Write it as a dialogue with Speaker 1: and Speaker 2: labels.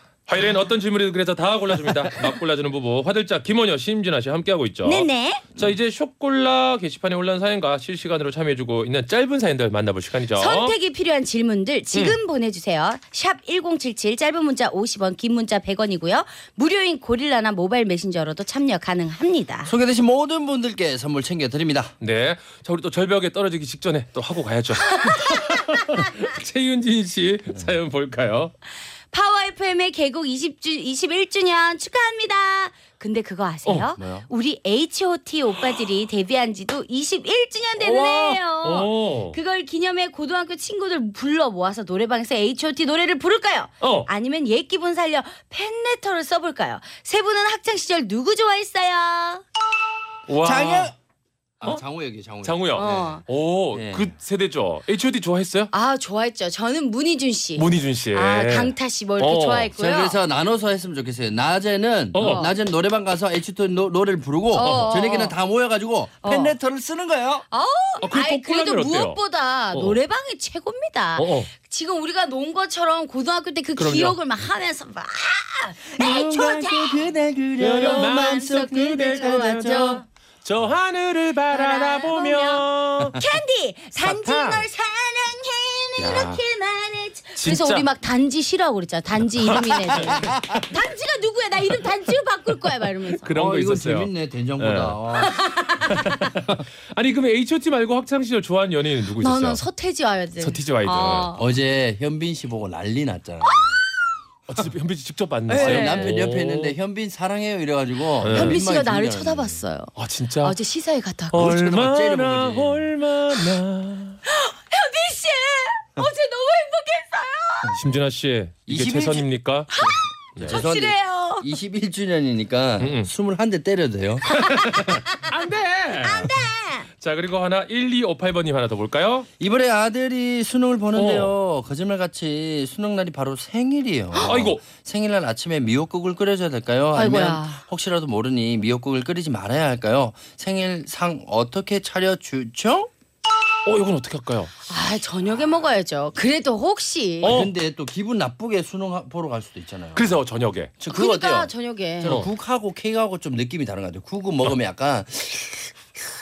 Speaker 1: 화요일엔 어떤 질문이든 그래서 다 골라줍니다. 맛 골라주는 부부 화들짝 김원효, 심진아 씨 함께하고 있죠.
Speaker 2: 네네.
Speaker 1: 자 이제 쇼콜라 게시판에 올라온 사연과 실시간으로 참여해주고 있는 짧은 사연들 만나볼 시간이죠.
Speaker 2: 선택이 필요한 질문들 지금
Speaker 3: 음.
Speaker 2: 보내주세요. 샵 1077 짧은 문자 50원 긴 문자 100원이고요. 무료인 고릴라나 모바일 메신저로도 참여 가능합니다.
Speaker 3: 소개되신 모든 분들께 선물 챙겨드립니다
Speaker 1: 네, 자 우리 또 절벽에 떨어지기 직전에 또 하고 가야죠. 최윤진 씨 사연 볼까요?
Speaker 2: 파워 FM의 개국 20주, 21주년 축하합니다. 근데 그거 아세요?
Speaker 3: 어, 뭐요?
Speaker 2: 우리 H.O.T 오빠들이 데뷔한 지도 21주년 되는 해예요.
Speaker 1: 오.
Speaker 2: 그걸 기념해 고등학교 친구들 불러 모아서 노래방에서 H.O.T 노래를 부를까요?
Speaker 1: 어.
Speaker 2: 아니면 옛 기분 살려 팬레터를 써볼까요? 세 분은 학창 시절 누구 좋아했어요?
Speaker 1: 와.
Speaker 3: 장혁 아
Speaker 1: 어?
Speaker 3: 장호혁이 장호혁.
Speaker 1: 장우혁.
Speaker 2: 어.
Speaker 1: 오,
Speaker 3: 네.
Speaker 1: 그 세대죠. H.O.D 좋아했어요?
Speaker 2: 아 좋아했죠. 저는 문희준 씨,
Speaker 1: 문희준 씨.
Speaker 2: 아 강타 씨 뭐 이렇게
Speaker 1: 어.
Speaker 2: 좋아했고요.
Speaker 3: 자, 그래서 나눠서 했으면 좋겠어요. 낮에는
Speaker 1: 어.
Speaker 3: 낮에는 노래방 가서 H2 노, 노래를 부르고
Speaker 2: 어.
Speaker 3: 저녁에는 다 모여가지고
Speaker 2: 어.
Speaker 3: 팬레터를 쓰는 거예요.
Speaker 1: 아, 그
Speaker 2: 아이, 그래도
Speaker 1: 뽀뽀라면 어때요?
Speaker 2: 무엇보다
Speaker 1: 어.
Speaker 2: 노래방이 최고입니다.
Speaker 1: 어, 어.
Speaker 2: 지금 우리가 논 것처럼 고등학교 때 그
Speaker 1: 그럼요.
Speaker 2: 기억을 막 하면서 막 아, 에이 좋다.
Speaker 3: 그대
Speaker 1: 그려
Speaker 2: 마음속 그댈 안아줘.
Speaker 1: 저 하늘을 바라보며
Speaker 2: 캔디 단지
Speaker 1: 사탕.
Speaker 2: 널 사랑해
Speaker 1: 야.
Speaker 2: 이렇게 말해줘
Speaker 1: 진짜.
Speaker 2: 그래서 우리 막 단지 씨라고 그랬잖아 단지 이름이네 단지가 누구야 나 이름 단지로 바꿀 거야 막 이러면서
Speaker 1: 그런 거
Speaker 3: 이거
Speaker 1: 있었어요.
Speaker 3: 재밌네 된장보다.
Speaker 1: 네.
Speaker 3: 아,
Speaker 1: 아니 그럼 H.O.T 말고 학창 시절 좋아하는 연예인 누구 있었어요?
Speaker 2: 너는 서태지 와야 돼
Speaker 1: 서태지 와이드.
Speaker 2: 어.
Speaker 3: 어제 현빈 씨 보고 난리 났잖아.
Speaker 1: 어, 진짜 현빈 씨 직접
Speaker 3: 네.
Speaker 1: 만났어요?
Speaker 3: 남편
Speaker 1: 오.
Speaker 3: 옆에 있는데 현빈 사랑해요 이래가지고
Speaker 1: 네.
Speaker 2: 현빈
Speaker 3: 민망해
Speaker 2: 씨가
Speaker 3: 죽이더라고요.
Speaker 2: 나를 쳐다봤어요
Speaker 1: 아 진짜.
Speaker 2: 어제 시사회 갔다 왔고
Speaker 3: 그걸 쳐다봐,
Speaker 1: 얼마나
Speaker 3: 째려보는 거지.
Speaker 1: 얼마나.
Speaker 2: 현빈 씨 어제 너무 행복했어요
Speaker 1: 심진아 씨 이게
Speaker 3: 21
Speaker 1: 재선입니까? 네.
Speaker 3: 죄송한데
Speaker 2: 확실해요
Speaker 3: 21주년이니까
Speaker 1: 음, 음.
Speaker 3: 21대 때려도 돼요.
Speaker 1: 안돼. 안돼. 자 그리고 하나 1258번님 하나 더 볼까요?
Speaker 3: 이번에 아들이 수능을 보는데요. 거짓말같이 수능 날이 바로 생일이에요.
Speaker 1: 어. 아이고.
Speaker 3: 생일날 아침에 미역국을 끓여줘야 될까요? 아니면
Speaker 2: 아이고야.
Speaker 3: 혹시라도 모르니 미역국을 끓이지 말아야 할까요? 생일 상 어떻게 차려주죠?
Speaker 1: 어 이건 어떻게 할까요?
Speaker 2: 아 저녁에 먹어야죠 그래도 혹시
Speaker 1: 어.
Speaker 3: 근데 또 기분 나쁘게 수능 보러 갈 수도 있잖아요.
Speaker 1: 그래서 저녁에
Speaker 3: 저 그거
Speaker 2: 그러니까
Speaker 3: 어때요?
Speaker 2: 저녁에
Speaker 3: 저는
Speaker 1: 어.
Speaker 3: 네. 국하고 케이크하고 좀 느낌이 다른 것 같아요. 국은 먹으면 약간